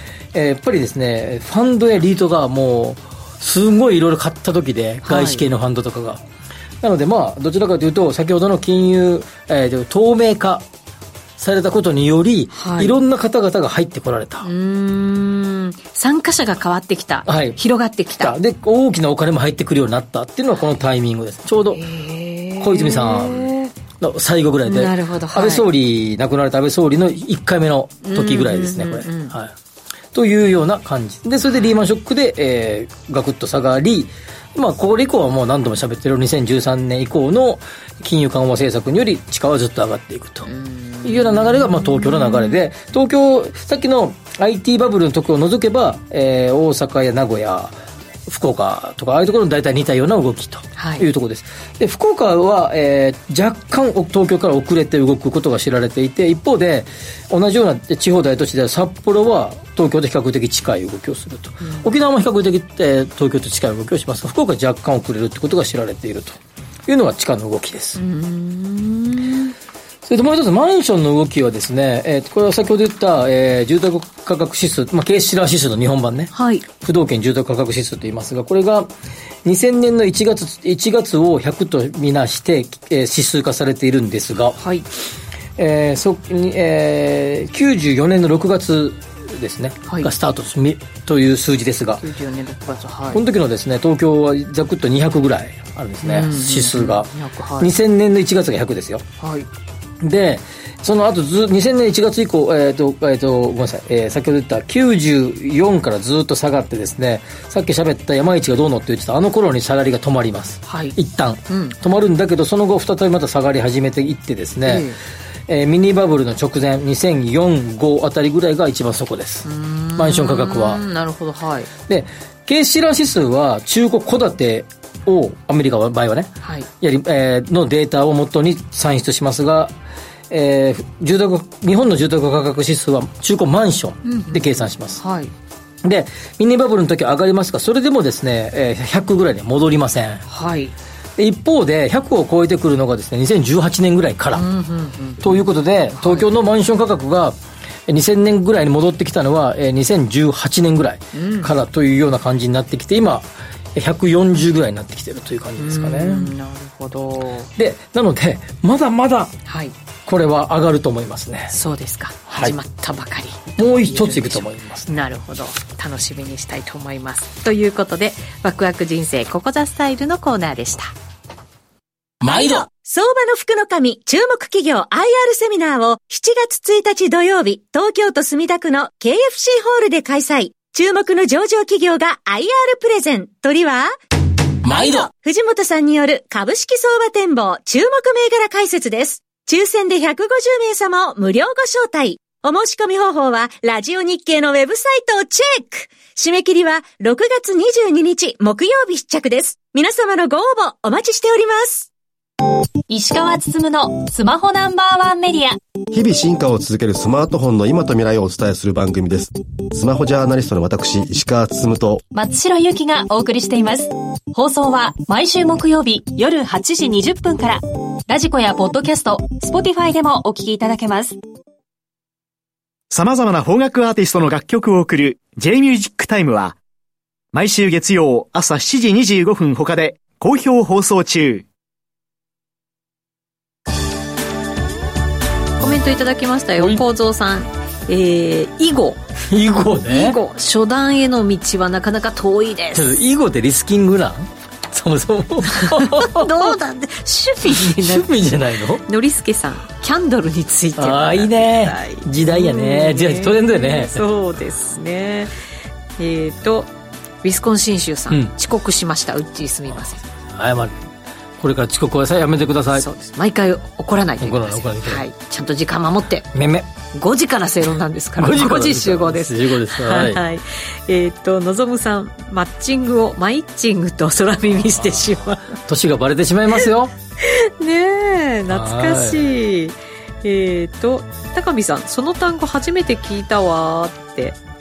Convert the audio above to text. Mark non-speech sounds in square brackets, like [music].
えーやっぱりですねファンドやリートがもうすごいいろいろ買った時ではい外資系のファンドとかが、なのでまあどちらかというと先ほどの金融、えー透明化されたことにより、はいい、ろんな方々が入ってこられた、うーん参加者が変わってきた、はい広がってきたで大きなお金も入ってくるようになったっていうのはこのタイミングですちょうど小泉さんの最後ぐらいでなるほどはい安倍総理亡くなられた安倍総理の1回目の時ぐらいですねうんこうんうれ、んうんはい、というような感じでそれでリーマンショックで、えーガクッと下がりまあ、これ以降はもう何度も喋ってる2013年以降の金融緩和政策により地価はずっと上がっていくというような流れが、まあ、東京の流れで、東京、さっきの IT バブルのところを除けば、えー大阪や名古屋、福岡とか、ああいうところに大体似たような動きとはいいうところです。で、福岡は、えー若干お東京から遅れて動くことが知られていて、一方で、同じような地方大都市である札幌は東京と比較的近い動きをすると。沖縄も比較的、えー東京と近い動きをしますが、福岡は若干遅れるってことが知られているというのが地下の動きです。それともう一つ、マンションの動きはですね、えーこれは先ほど言った、えー住宅価格指数、まあ、ケーシラー指数の日本版ね。はい不動圏住宅価格指数と言いますが、これが2000年の1月、1月を100とみなして、えー指数化されているんですが、はいえーそにえー94年の6月ですね、はいがスタートすみという数字ですが、 94年6月はこの時のですね、東京はざくっと200ぐらいあるんですね、指数が。 200はい2000年の1月が100ですよ。はいで、その後ず、2000年1月以降、えっ、と、えっ、と、ごめんなさい、えー先ほど言った94からずっと下がってですね、さっき喋った山市がどうのって言ってたあの頃に下がりが止まります。はい一旦、うん止まるんだけど、その後再びまた下がり始めていってですね、えーミニバブルの直前、2004、5あたりぐらいが一番そこです。マンション価格はう。んなるほどはいで、ケーシラー指数は中古戸建てを、アメリカの場合はね、はいやり、えーのデータをもとに算出しますが、えー住宅、日本の住宅価格指数は中古マンションで計算します。はいで、ミニバブルの時は上がりますが、それでもですね、えー100ぐらいには戻りません。はいで一方で、100を超えてくるのがですね、2018年ぐらいから。ということで、東京のマンション価格が、えー2000年ぐらいに戻ってきたのは、えー2018年ぐらいからというような感じになってきて、今、えー140ぐらいになってきてるという感じですかね。うんなるほどで、なので、まだまだはいこれは上がると思いますね。そうですかはい始まったばかり、もう一ついくと思います。なるほど楽しみにしたいと思いますということでワクワク人生ここザスタイルのコーナーでした毎度相場の福の神、注目企業 IR セミナーを7月1日土曜日、東京都墨田区の KFC ホールで開催。注目の上場企業が IR プレゼン。鳥は毎度藤本さんによる株式相場展望、注目銘柄解説です。抽選で150名様を無料ご招待。お申し込み方法は、ラジオ日経のウェブサイトをチェック締め切りは6月22日木曜日必着です。皆様のご応募お待ちしております。石川つつむのスマホナンバーワンメディア日々進化を続けるスマートフォンの今と未来をお伝えする番組です。スマホジャーナリストの私、石川つつむと、松代ゆきがお送りしています放送は毎週木曜日夜8時20分からラジコやポッドキャスト Spotify でもお聞きいただけます様々な邦楽アーティストの楽曲を送る j ミュージックタイムは、毎週月曜朝7時25分他で好評放送中。コメントいただきましたよはい幸三さんえー、以後以後以ね。後初段への道はなかなか遠いでちょっすと以後ってリスキングなんそもそも。どうだって趣味にな [laughs] る趣味じゃないののりすけさんキャンドルについてああ、いいね。時代やね。時代、トレンドやね。そうですねえっ、とウィスコンシン州さん、うん遅刻しましたうっちーすみません謝る。これから遅刻はさ、やめてくださいそ。うです毎回怒らないでください怒らない怒らないはい、ちゃんと時間守ってめめ。 5時から正論なんですから5時から5時集合です集合ですは、はいいえっ、とのぞむさんマッチングをマイッチングと空耳してしま年がバレてしまいますよ。う [laughs] ねえ懐かしいえっ、と高見さんその単語初めて聞いたわーって